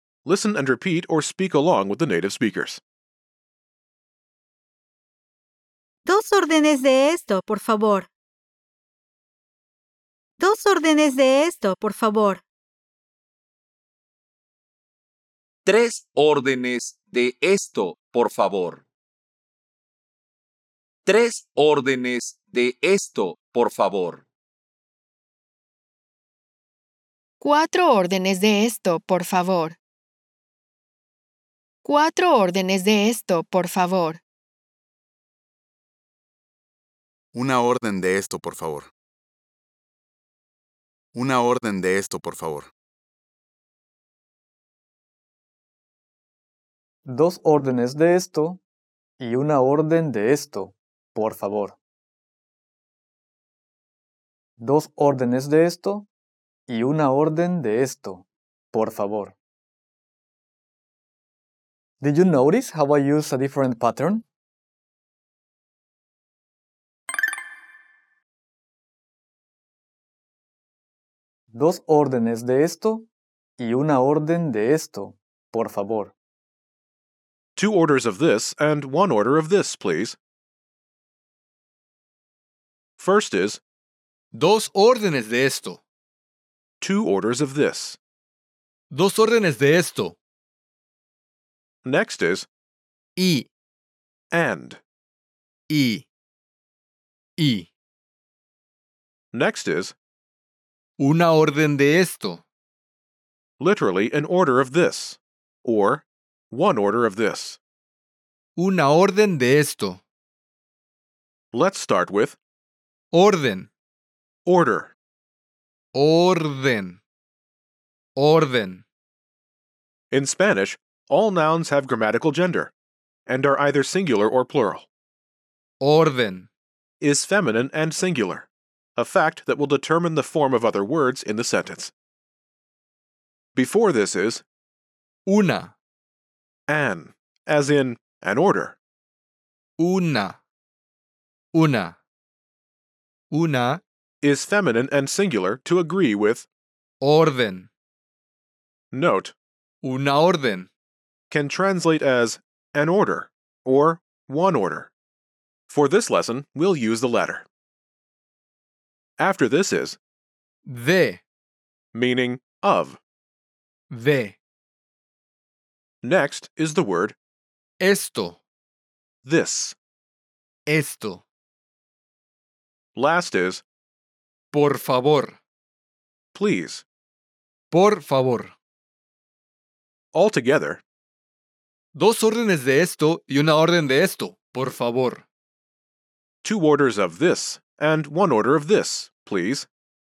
Listen and repeat or speak along with the native speakers. Dos órdenes de esto, por favor. Dos órdenes de esto, por favor. Tres órdenes de esto, por favor. Tres órdenes de esto, por favor. Cuatro órdenes de esto, por favor. Cuatro órdenes de esto, por favor. Una orden de esto, por favor. Una orden de esto, por favor. Dos órdenes de esto y una orden de esto, por favor. Dos órdenes de esto y una orden de esto, por favor. Did you notice how I use a different pattern? Dos órdenes de esto y una orden de esto, por favor. Two orders of this and one order of this, please. First is Dos órdenes de esto. two orders of this. Dos órdenes de esto. Next is Y, and. y, y. Next is Una orden de esto. literally an order of this, or one order of this. Una orden de esto. Let's start with Orden, order. orden, orden. In Spanish, all nouns have grammatical gender and are either singular or plural. Orden. Is feminine and singular, a fact that will determine the form of other words in the sentence. Before this is Una, an, as in an order. una, una. Una Is feminine and singular to agree with orden. note Una orden. can translate as an order or one order. For this lesson, we'll use the latter. After this is De, meaning of. de. Next is the word Esto, this. esto. Last is Por favor, please. por favor. Altogether, Dos órdenes de esto y una orden de esto, por favor. two orders of this and one order of this, please.